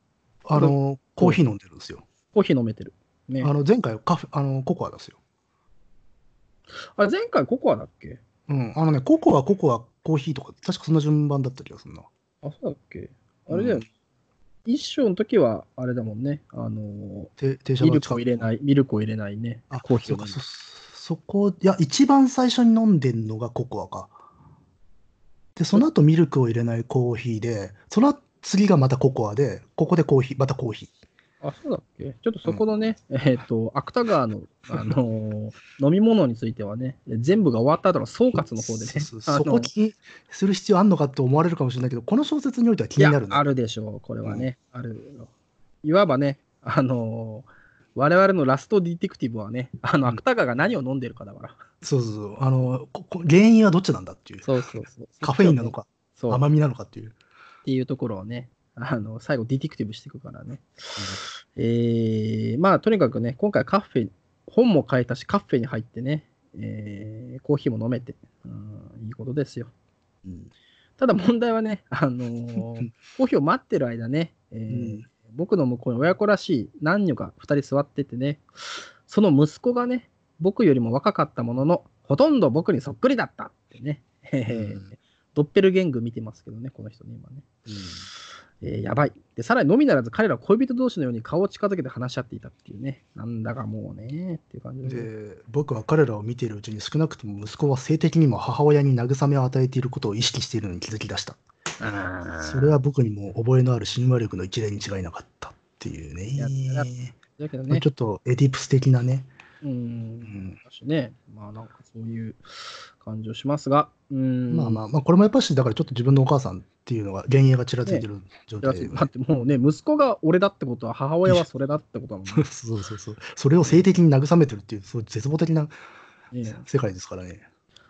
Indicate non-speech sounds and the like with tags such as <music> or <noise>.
あの、コーヒー飲んでるんですよ。コーヒー飲めてる。ね、あの、前回カフェ、あの、ココアですよ。あれ、前回ココアだっけうん。あのね、ココア、ココア、コーヒーとか、確かそんな順番だった気がするな。あ、そうだっけあれだよ、一章の時は、あれだもんね、あのて停ー車ミ場近ルクくを入れない、ミルクを入れないね、あ、コーヒーをそう飲かそ、むそこ、いや、一番最初に飲んでんのがココアか。で、その後ミルクを入れないコーヒーで、その次がまたココアで、ここでコーヒー、またコーヒあ、そうだっけちょっとそこのね、えっ、と、芥川の、あのー <laughs> 飲み物についてはね、全部が終わった後の総括ー。の方でね、そそ <laughs> あのそこ気にする必要あんのかって思われるかもしれないけど、この小説においては気いにやなるね。あるでしょう、これはね、あるよ。いわばね、あのー我々のラストディテクティブはね、あの、うん芥川が何を飲んでるかだから。そうそうそう。あのここ原因はどっちなんだっていう。そうそう <laughs> そう。カフェインなのか、そう。甘みなのかっていう。っていうところをね、あの最後ディティクティブしていくからね。えーまあとにかくね、今回カフェ、本も変えたし、カフェに入ってね、えーコーヒーも飲めて、うん、いいことですよ。うんただ問題はね、あの <laughs> ーコーヒーを待ってる間ね、えうーん僕の向こうに親子らしい男女が2人座っててね、その息子がね、僕よりも若かったものの、ほとんど僕にそっくりだったってね、んドッペルゲング見てますけどね、この人ね、今ね。えーやばい。で、さらにのみならず彼らは恋人同士のように顔を近づけて話し合っていたっていうね。なんだかもうね、っていう感じで。で僕は彼らを見ているうちに少なくとも息子は性的にも母親に慰めを与えていることを意識しているのに気づき出したあーそれは僕にも覚えのある親和力の一例に違いなかったっていうね。ややっだけどまあねち。ょっとエディプス的なね。う。うんんだしね、まあなんかそういう感じをしますが、うん。まあまあ。あまあ、これもやっぱし、だからちょっと自分のお母さんっていうのが、幻影がちらついてる状態で、だってもうね、息子が俺だってことは母親はそれだってことだもん <laughs> そうそうそう。それを性的に慰めてるっていう、そう絶望的なね。 <laughs> ねえ世界ですからね。